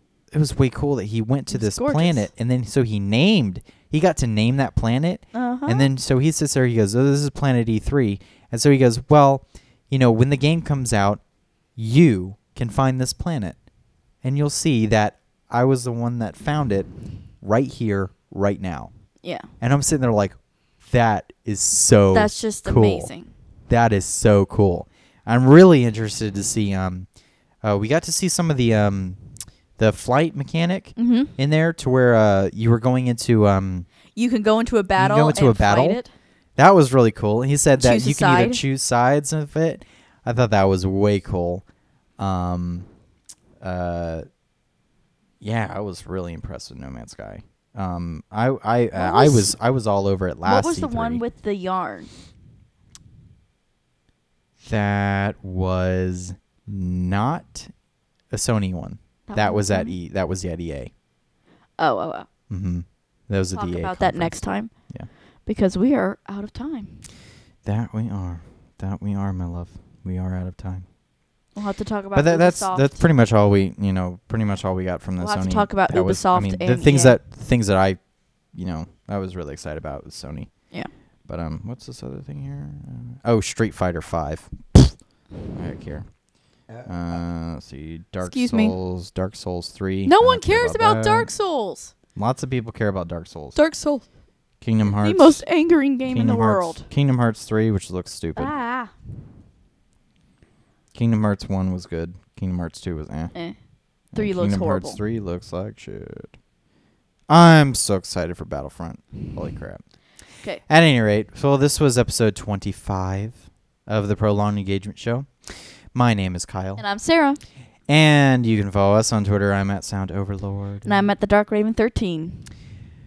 it was way cool that he went to It was this gorgeous. planet and then so he named he got to name that planet Uh-huh. And then so he sits there, he goes, Oh, this is Planet E3. And so he goes, Well, you know, when the game comes out, you can find this planet. And you'll see that I was the one that found it right here, right now. yeah, And I'm sitting there like, That is so that's just Oh, cool. amazing. That is so cool. I'm really interested to see um uh, we got to see some of the um the flight mechanic hmm in there to where uh you were going into um You can go into a battle. into a and fight battle? It. That was really cool. He said that Choose a you can either side. choose sides of it. I thought that was way cool. Um, uh, yeah, I was really impressed with No Man's Sky. Um, I I uh, I was- was I was all over it last. E What was the one E3. with the yarn? that was not a Sony one? That, was at one? E. That was at EA. Oh, oh, oh. Mm-hmm. That was at Talk the EA. about that conference. next time. Yeah. Because we are out of time. That we are. That we are, my love. We are out of time. We'll have to talk about. but that, that's Ubisoft. that's pretty much all we you know pretty much all we got from the We'll have Sony. to talk about that was- I Ubisoft mean, the and E things EA. that things that I, you know, I was really excited about was Sony. Yeah. But um, what's this other thing here? Uh, oh, Street Fighter Five. I don't care. Uh, let's see, Dark Excuse me. Souls, Dark Souls Three. I No don't one care cares about, that. Dark Souls. Lots of people care about Dark Souls. Dark Souls, Kingdom Hearts. the most angering game Kingdom in the Hearts, world. Kingdom Hearts Three, which looks stupid. Ah. Kingdom Hearts One was good. Kingdom Hearts Two was eh. Eh. And Three looks Kingdom horrible. Hearts three looks like shit. I'm so excited for Battlefront. Holy crap! 'Kay. At any rate, so this was episode 25 of the Prolonged Engagement Show. My name is Kyle, And I'm Sarah, and you can follow us on Twitter. I'm at Sound Overlord. and I'm at the Dark Raven 13.